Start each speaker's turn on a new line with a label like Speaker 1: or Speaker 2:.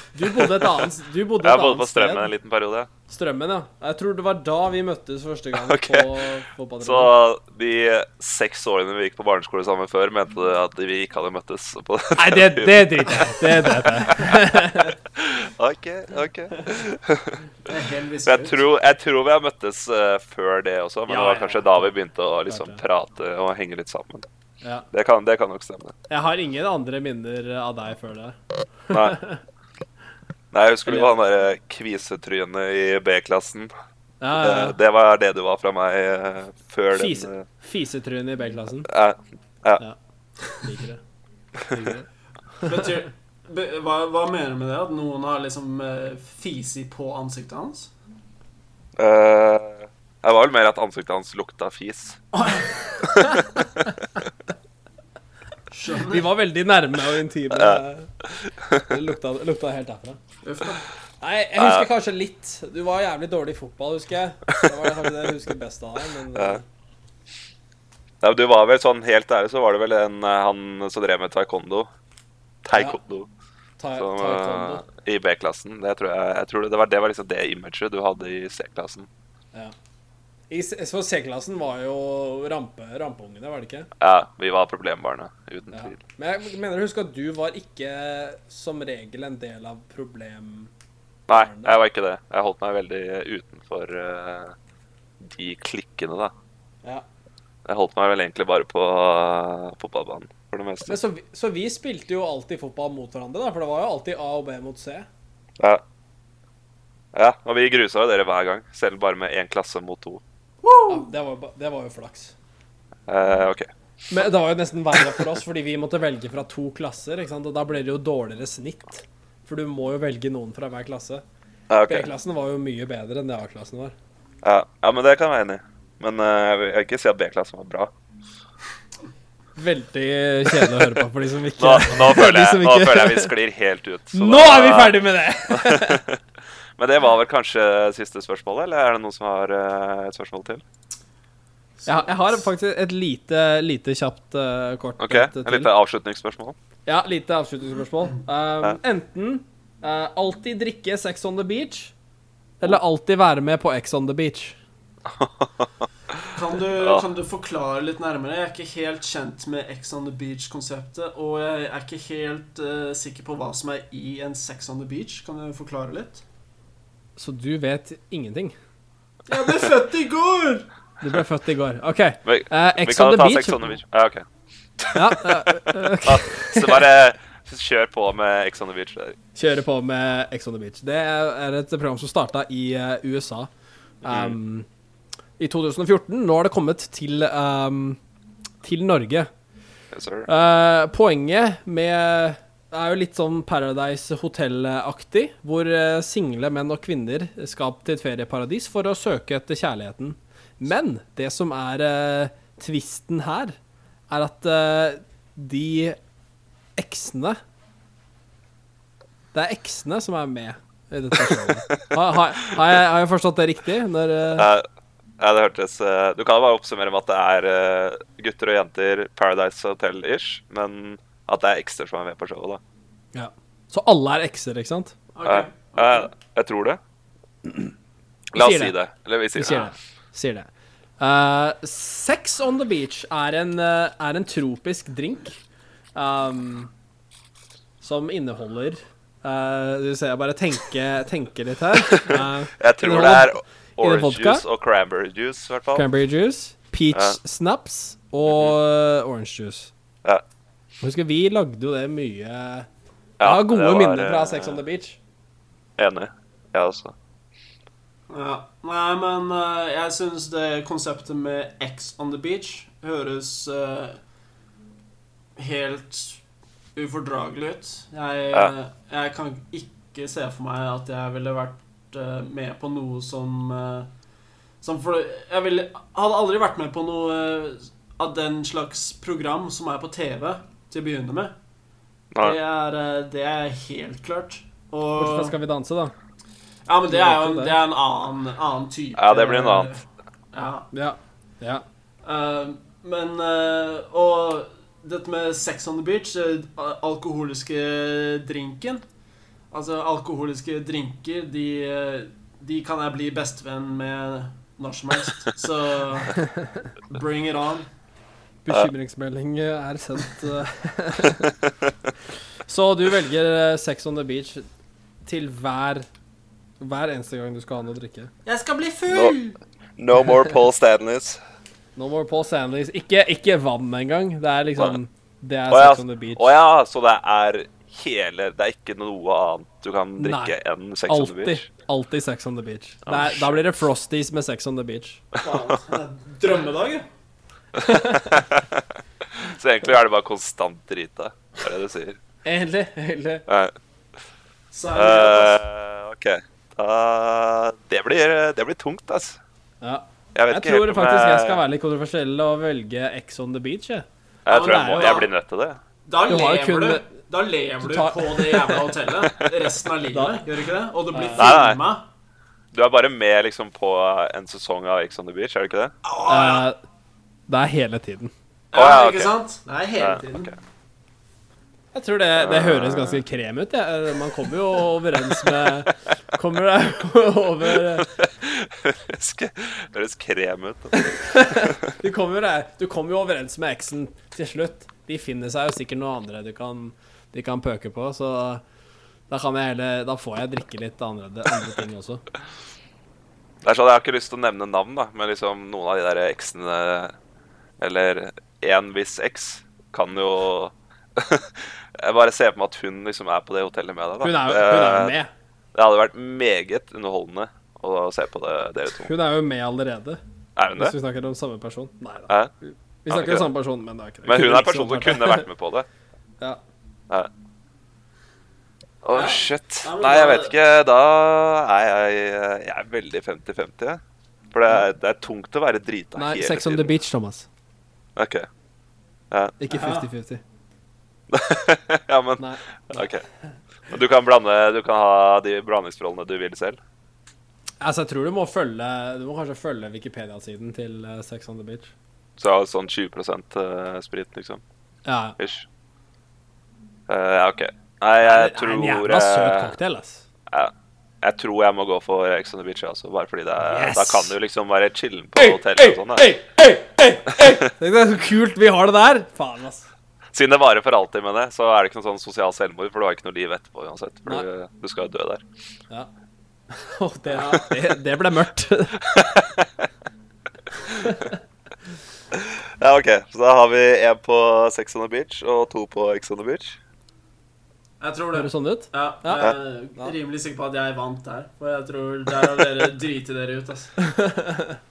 Speaker 1: Du bodde et annet, du bodde
Speaker 2: Jeg
Speaker 1: et
Speaker 2: bodde
Speaker 1: annet
Speaker 2: på Strømmen en
Speaker 1: sted.
Speaker 2: liten periode.
Speaker 1: Strømmen, ja. Jeg tror det var da vi møttes første gang
Speaker 2: Ok.
Speaker 1: på fotballtrening.
Speaker 2: Så de seks årene vi gikk på barneskole sammen før, mente du at vi ikke hadde møttes? På
Speaker 1: Nei, det, det driter jeg i. Det driter jeg i.
Speaker 2: OK, OK.
Speaker 3: jeg er helt visker
Speaker 2: Men jeg
Speaker 3: ut.
Speaker 2: tror, jeg tror vi har møttes eh, før det også, men
Speaker 1: Ja,
Speaker 2: det var
Speaker 1: ja,
Speaker 2: kanskje
Speaker 1: ja.
Speaker 2: da vi begynte å liksom
Speaker 1: Klart det.
Speaker 2: prate og henge litt sammen.
Speaker 1: Ja.
Speaker 2: Det kan, det kan nok stemme.
Speaker 1: Jeg har ingen andre minner av deg før det.
Speaker 2: Nei. Nei, jeg husker du var han derre kvisetrynet i B-klassen.
Speaker 1: Ja, ja,
Speaker 2: Eh,
Speaker 1: ja.
Speaker 2: Det var det du var fra meg eh, før den
Speaker 1: Fise, fisetryne i B-klassen.
Speaker 2: eh, eh,
Speaker 1: Liker det. Liker det.
Speaker 3: Betyr, be, hva, hva mener du med det? At noen har liksom eh, fisi på ansiktet hans?
Speaker 2: eh, Det var vel mer at ansiktet hans lukta fis.
Speaker 3: Skjønner.
Speaker 1: Vi var veldig nærme og intime. Det lukta, lukta helt derfra.
Speaker 3: Uff da.
Speaker 1: Nei, jeg husker kanskje litt. Du var jævlig dårlig i fotball, husker jeg. Det var kanskje det jeg husker best av deg, men eh,
Speaker 2: Ja. Nei, men du var vel sånn helt ærlig, så var det vel en eh, han som drev med taekwondo. Taekwondo.
Speaker 1: Tai-
Speaker 2: Som,
Speaker 1: Taekwondo.
Speaker 2: eh, I B-klassen. Det tror jeg, jeg tror det, det, var, det var liksom det imaget du hadde i C-klassen.
Speaker 1: Ja. I S- så C-klassen var jo rampe, rampeungene, var det ikke?
Speaker 2: Ja, vi var problembarna, uten
Speaker 1: Ja.
Speaker 2: tvil.
Speaker 1: Men jeg mener å huske at du var ikke som regel en del av problem...
Speaker 2: Nei, jeg var ikke det. Jeg holdt meg veldig utenfor eh, de klikkene, da.
Speaker 1: Ja.
Speaker 2: Jeg holdt meg vel egentlig bare på eh, fotballbanen, for det meste.
Speaker 1: Men så, vi, så vi spilte jo alltid fotball mot hverandre, da, for det var jo alltid A og B mot C.
Speaker 2: Ja. ja, og vi grusa jo dere hver gang, selv bare med én klasse mot to.
Speaker 1: Ja, det, var, jo ba- det var jo flaks.
Speaker 2: Eh, OK.
Speaker 1: Men det var jo nesten verre for oss, fordi vi måtte velge fra to klasser, ikke sant? og da ble det jo dårligere snitt. For du må jo velge noen fra hver klasse.
Speaker 2: Ja, ok.
Speaker 1: B-klassen var jo mye bedre enn det A-klassen var.
Speaker 2: Ja, ja, men det kan jeg være enig i. Men eh, jeg vil ikke si at B-klassen var bra.
Speaker 1: Veldig kjedelig å høre på for de som
Speaker 2: Nå,
Speaker 1: ikke
Speaker 2: nå, føler,
Speaker 1: de som
Speaker 2: jeg, nå
Speaker 1: ikke-
Speaker 2: føler jeg vi sklir helt ut. så
Speaker 1: Nå
Speaker 2: da-
Speaker 1: er vi ferdig med det!
Speaker 2: Men det var vel kanskje siste spørsmål, eller er det noen som har eh, et spørsmål til?
Speaker 1: Jeg, jeg har faktisk et lite, lite kjapt eh, kort
Speaker 2: OK,
Speaker 1: et
Speaker 2: et
Speaker 1: til.
Speaker 2: lite avslutningsspørsmål.
Speaker 1: Ja, lite avslutningsspørsmål. Um, enten eh, alltid drikke Sex on the beach, eller alltid være med på X on the beach.
Speaker 3: Kan du,
Speaker 2: Ja.
Speaker 3: kan du forklare litt nærmere? Jeg er ikke helt kjent med Ex on the Beach-konseptet. Og jeg er ikke helt eh, sikker på hva som er i en Sex on the Beach. Kan du forklare litt?
Speaker 1: Så du vet ingenting.
Speaker 3: Jeg ble født i går!
Speaker 1: Du ble født i går. OK.
Speaker 2: Vi,
Speaker 1: eh,
Speaker 2: vi
Speaker 1: X
Speaker 2: kan
Speaker 1: on
Speaker 2: jo
Speaker 1: the
Speaker 2: ta
Speaker 1: beach.
Speaker 2: Sex on the Beach. Ja, OK.
Speaker 1: Ja, eh, ok.
Speaker 2: Ja, så bare kjør på med Ex on the Beach. Der.
Speaker 1: Kjøre på med Ex on the Beach. Det er et program som starta i eh, USA
Speaker 2: Mm.
Speaker 1: um, i 2014. Nå har det kommet til, um, til Norge.
Speaker 2: Yes, sir.
Speaker 1: Eh, poenget med Det er jo litt sånn Paradise Hotel-aktig, hvor eh, single menn og kvinner skal til et ferieparadis for å søke etter kjærligheten. Men det som er eh, tvisten her, er at eh, de eksene Det er eksene som er med i dette showet. Har, har, har, jeg, har jeg forstått det riktig? Når, eh,
Speaker 2: Ja, ja, det hørtes eh, Du kan jo bare oppsummere med at det er eh, gutter og jenter, Paradise Hotel-ish, men at det er ekster som er med på showet, da.
Speaker 1: ja. Så alle er ekser, ikke sant?
Speaker 3: Ok.
Speaker 2: Ja, ja, jeg tror det. La
Speaker 1: sier
Speaker 2: oss si
Speaker 1: det.
Speaker 2: det. Eller vi
Speaker 1: Vi
Speaker 2: sier
Speaker 1: sier
Speaker 2: det.
Speaker 1: det. Sier det. Eh, sex on the beach er en, eh, er en tropisk drink um, som inneholder eh, Du ser jeg bare tenker, tenker litt her. Eh,
Speaker 2: Jeg tror det er orange
Speaker 1: vodka?
Speaker 2: juice og cranberry juice, i hvert fall.
Speaker 1: cranberry juice, peach
Speaker 2: Ja.
Speaker 1: snaps og eh, orange juice.
Speaker 2: Ja.
Speaker 1: Jeg husker vi lagde jo det mye Jeg
Speaker 2: Ja,
Speaker 1: har
Speaker 2: det
Speaker 1: gode
Speaker 2: var,
Speaker 1: minner fra
Speaker 2: eh,
Speaker 1: Sex on the beach.
Speaker 2: Enig. Jeg også.
Speaker 3: Ja. Nei, men eh, jeg syns det konseptet med X on the beach høres eh, helt ufordragelig ut. Jeg,
Speaker 2: Ja.
Speaker 3: jeg kan ikke se for meg at jeg ville vært eh, med på noe som eh, Som for Jeg ville, hadde aldri vært med på noe eh, av den slags program som er på TV til å begynne med.
Speaker 2: Nei.
Speaker 3: Det er, eh, det er helt klart.
Speaker 1: Bortsett fra
Speaker 3: Og
Speaker 1: Skal vi danse, da.
Speaker 3: ja, men det er jo
Speaker 1: Du vet jo
Speaker 3: en,
Speaker 1: det.
Speaker 3: det er en annen, annen type
Speaker 2: Ja, det blir noe annet.
Speaker 3: Ja.
Speaker 1: Ja. ja.
Speaker 3: eh, men eh, Og dette med sex on the beach, eh, alkoholiske drinken Altså, alkoholiske drinker, de, eh, de kan jeg bli bestevenn med når som helst. Så bring it on.
Speaker 1: Bekymringsmelding eh, er sendt. eh. Så du velger eh, Sex on the beach til hver Hver eneste gang du skal ha noe å drikke.
Speaker 3: Jeg skal bli full!
Speaker 2: No more Paul Stanleys.
Speaker 1: No more Paul Sandleys. Ikke, ikke vann engang. Det er liksom Det er
Speaker 2: Å ja,
Speaker 1: Sex on the beach.
Speaker 2: å ja, så det er hele Det er ikke noe annet du kan drikke enn Sex on the
Speaker 1: Alltid.
Speaker 2: Beach?
Speaker 1: Alltid Sex on the beach. Det er, da blir det Frosties med Sex on the beach.
Speaker 3: Faen, altså, Drømmedag, ja.
Speaker 2: Så egentlig er det bare konstant drita. Det er det du sier.
Speaker 1: Egentlig. egentlig.
Speaker 2: Nei.
Speaker 3: Seriøst, ass.
Speaker 2: Eh, OK. Da det, blir, det blir tungt, altså.
Speaker 1: Ja.
Speaker 2: Jeg vet
Speaker 1: Jeg
Speaker 2: ikke
Speaker 1: tror
Speaker 2: helt om
Speaker 1: faktisk jeg skal være litt kontroversiell og velge X on the beach. Jeg.
Speaker 3: Ja,
Speaker 2: Jeg tror
Speaker 3: men
Speaker 2: jeg,
Speaker 3: det er
Speaker 2: må,
Speaker 3: jo-
Speaker 2: jeg blir nødt til det.
Speaker 3: Da
Speaker 1: Du har jo
Speaker 3: lever
Speaker 1: kun-
Speaker 3: du, da lever du
Speaker 1: tar-
Speaker 3: på det jævla hotellet resten av livet, gjør du ikke det? Og du blir
Speaker 2: Nei, nei.
Speaker 3: filma.
Speaker 2: Du er bare med liksom på en sesong av Ex on the Beach, er du ikke det?
Speaker 1: Eh, det er hele tiden.
Speaker 3: Ja,
Speaker 2: Å, ja, ok.
Speaker 3: ikke sant? Nei, hele
Speaker 2: Ja,
Speaker 3: tiden.
Speaker 2: ok.
Speaker 1: Jeg tror det, det høres ganske krem ut. Ja. Man kommer jo overens med Kommer deg over
Speaker 2: Høres k- høres krem ut. da.
Speaker 1: du kommer, jo deg- du kommer jo overens med eksen til slutt. De finner seg jo sikkert noen andre du kan, de kan pøke på, så da, kan jeg heller, da får jeg drikke litt andre, andre ting også.
Speaker 2: Det er sånn, Jeg har ikke lyst til å nevne navn, da, men liksom noen av de der eksene Eller en viss eks kan jo Jeg bare ser for meg at hun liksom er på det hotellet med deg. da.
Speaker 1: Hun er, jo- hun er jo
Speaker 2: Det-
Speaker 1: med.
Speaker 2: Det hadde vært meget underholdende å se på det, dere to.
Speaker 1: Hun er jo med allerede,
Speaker 2: Er hun det?
Speaker 1: hvis vi snakker om samme person. Nei da.
Speaker 2: Hæ?
Speaker 1: Vi
Speaker 2: Ja, ikke
Speaker 1: snakker om samme person, men det er ikke det.
Speaker 2: Men hun
Speaker 1: Kunne
Speaker 2: er
Speaker 1: liksom ikke
Speaker 2: personen som
Speaker 1: vært det.
Speaker 2: kunne vært med på det.
Speaker 1: Ja.
Speaker 2: Å, shit.
Speaker 3: Nei, men
Speaker 2: Nei, jeg
Speaker 3: da-
Speaker 2: vet ikke. Da er jeg, jeg er veldig 50-50. jeg. For det er, det er tungt å være drita
Speaker 1: Nei,
Speaker 2: hele
Speaker 1: Sex on the beach, Thomas.
Speaker 2: OK.
Speaker 1: Ikke
Speaker 3: Ja.
Speaker 1: 50-50.
Speaker 2: ja, men
Speaker 1: Nei.
Speaker 2: OK. Men Du kan blande Du kan ha de blandingsforholdene du vil selv.
Speaker 1: Altså, jeg tror du må følge Du må kanskje følge Wikipedia-siden til eh, Sex on the Beach.
Speaker 2: Så sånn 20 eh, sprit, liksom.
Speaker 1: Ja, ja.
Speaker 2: Ish. Eh, Ja, OK. Nei, jeg
Speaker 1: Det er
Speaker 2: tror
Speaker 1: En jævla søt
Speaker 2: jeg,
Speaker 1: cocktail, ass.
Speaker 2: jeg tror jeg må gå for Ex on the Beach, altså. Bare fordi det er,
Speaker 1: Yes!
Speaker 2: da kan du liksom være chillen på hotellet og sånn. da.
Speaker 1: Tenk deg så kult vi har det der! Faen, ass.
Speaker 2: Siden det varer for alltid med det, så er det ikke noe sånn sosial selvmord, for du har ikke noe liv etterpå uansett. For du, du skal jo dø der.
Speaker 1: Ja. Åh, det, det, det ble mørkt.
Speaker 2: Ja, ok. Så da har vi én på Sex on the Beach og to på Ex on the Beach.
Speaker 3: Jeg tror det.
Speaker 1: Høres sånn ut?
Speaker 3: Ja,
Speaker 1: Ja.
Speaker 3: jeg er rimelig sikker på at jeg vant der. For jeg tror der har dere driti dere ut. Altså.